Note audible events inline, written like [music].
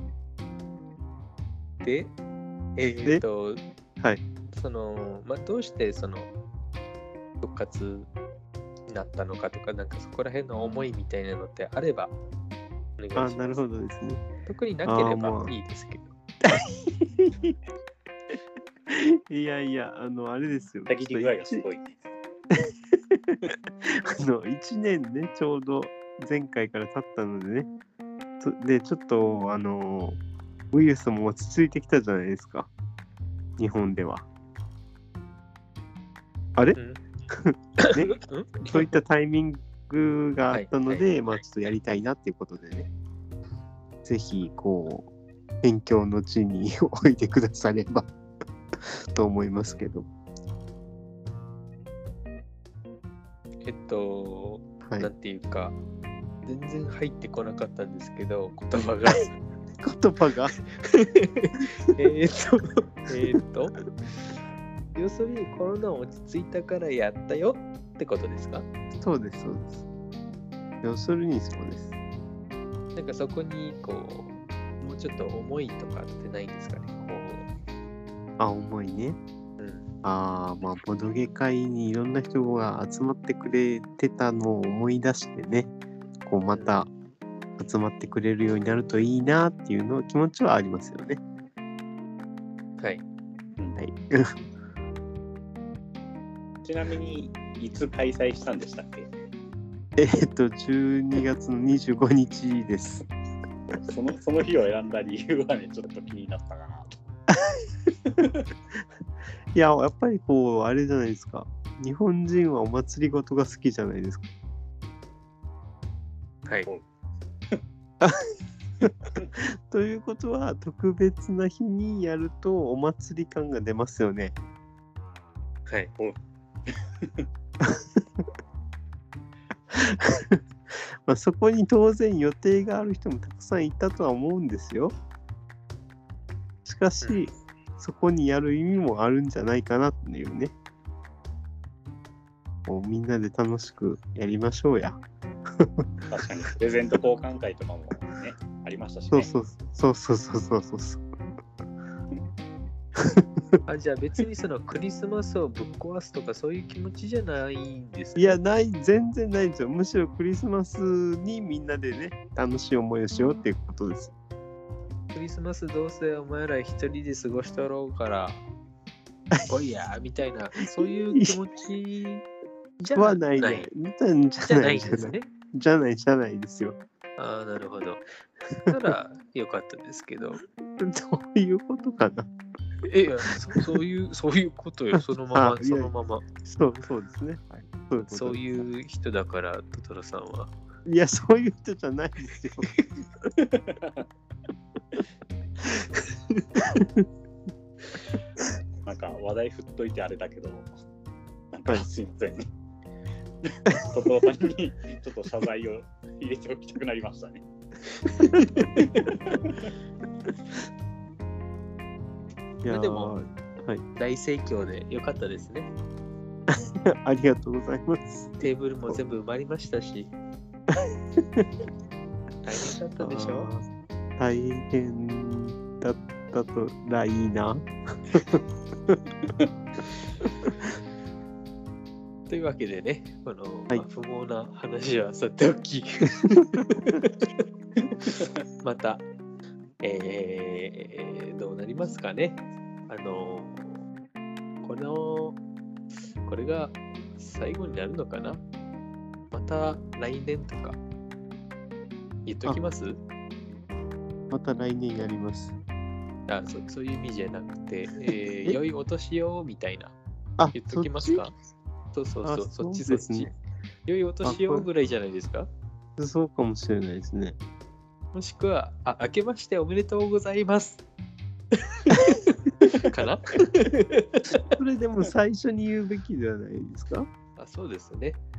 [laughs] で、えーっと、はい。その、まあ、どうしてその、復活になったのかとか、なんかそこら辺の思いみたいなのってあれば、お願いしあまあ、す。なるほどですね。特になけれあーばまあいいですけど。いやいや、あの、あれですよ。たぎり具合がすごい。あの1年ねちょうど前回から経ったのでねそでちょっとあのウイルスも落ち着いてきたじゃないですか日本ではあれ、うんね [laughs] うんそういったタイミングがあったので、はいはいまあちょっとやりたいなっていうことでねぜひこう勉強の地においてくだされば [laughs] と思いますけどえっと、はいなんていうか全然入ってこなかったんですけど言葉 [laughs] が言葉が [laughs] えーっとえーっと要するにコロナ落ち着いたからやったよってことですかそうですそうです要するにそうですなんかそこにこうもうちょっと思いとかってないんですかねあ、重いね。うんああ、まあ、ボドゲ会にいろんな人が集まってくれてたのを思い出してね、こう、また集まってくれるようになるといいなっていうの気持ちはありますよね。こうはいはい。 [laughs] ちなみに、いつ開催したんでしたっけえーっと、12月の25日です。そのその日を選んだ理由はね、ちょっと気になったかな。いや、やっぱりこう、あれじゃないですか。日本人はお祭りごとが好きじゃないですか。はい。ということは、特別な日にやるとお祭り感が出ますよね。はい。まあ、そこに当然予定がある人もたくさんいたとは思うんですよ。しかし、そこにやる意味もあるんじゃないかなっていうね。こうみんなで楽しくやりましょうや。確かに、プレゼント交換会とかもね、ありましたしそうね。そうそうそうそうそうそうそう。あじゃあ別にそのクリスマスをぶっ壊すとかそういう気持ちじゃないんですねいや、ない、全然ないんですよ。むしろクリスマスにみんなでね、楽しい思いをしようっていうことです。クリスマスどうせお前ら一人で過ごしとろうから、おいや、みたいな、そういう気持ちじゃはないなねい。みたいなじじゃゃなないいじゃでなすい。ね。じゃない、じゃないですよ。 [laughs] ああ、なるほ [laughs] ど。なら、よかったですけど。どういうことかな。え、いやそ [laughs] そういう、そういうことよ。そのままあ、いそやのまま。そう、そうですね。はい、そういうことですそういう人だから、トトロさんは。いや、そういう人じゃない [laughs] ですよ。なんか話題振っといてあれだけど、なんはかいすいません。 [laughs] トトロさんにちょっと謝罪を入れておきたくなりましたね。いやーでもはい、大盛況でよかったですね。 [laughs] ありがとうございます。テーブルも全部埋まりました [laughs] し。大変だったでしょあー大変だったとらいいな。というわけでね、この、はいまあ不毛な話はさておき、 [laughs] また、えーどうなりますかね。あの、この、これが最後になるのかなまた来年とか言っときますまた来年やります。あそそういう意味じゃなくて、えーえ良いお年をみたいなあ、言っときますかそうそうそう、そそっっちちそっあそうですちね。良いお年をぐらいじゃないですかそっちそうかもしれないですね。もしくは、あ、明けましておめでとうござい [laughs] ます。か [laughs] な [laughs] それでも最初に言うべきではないですかあそうですね。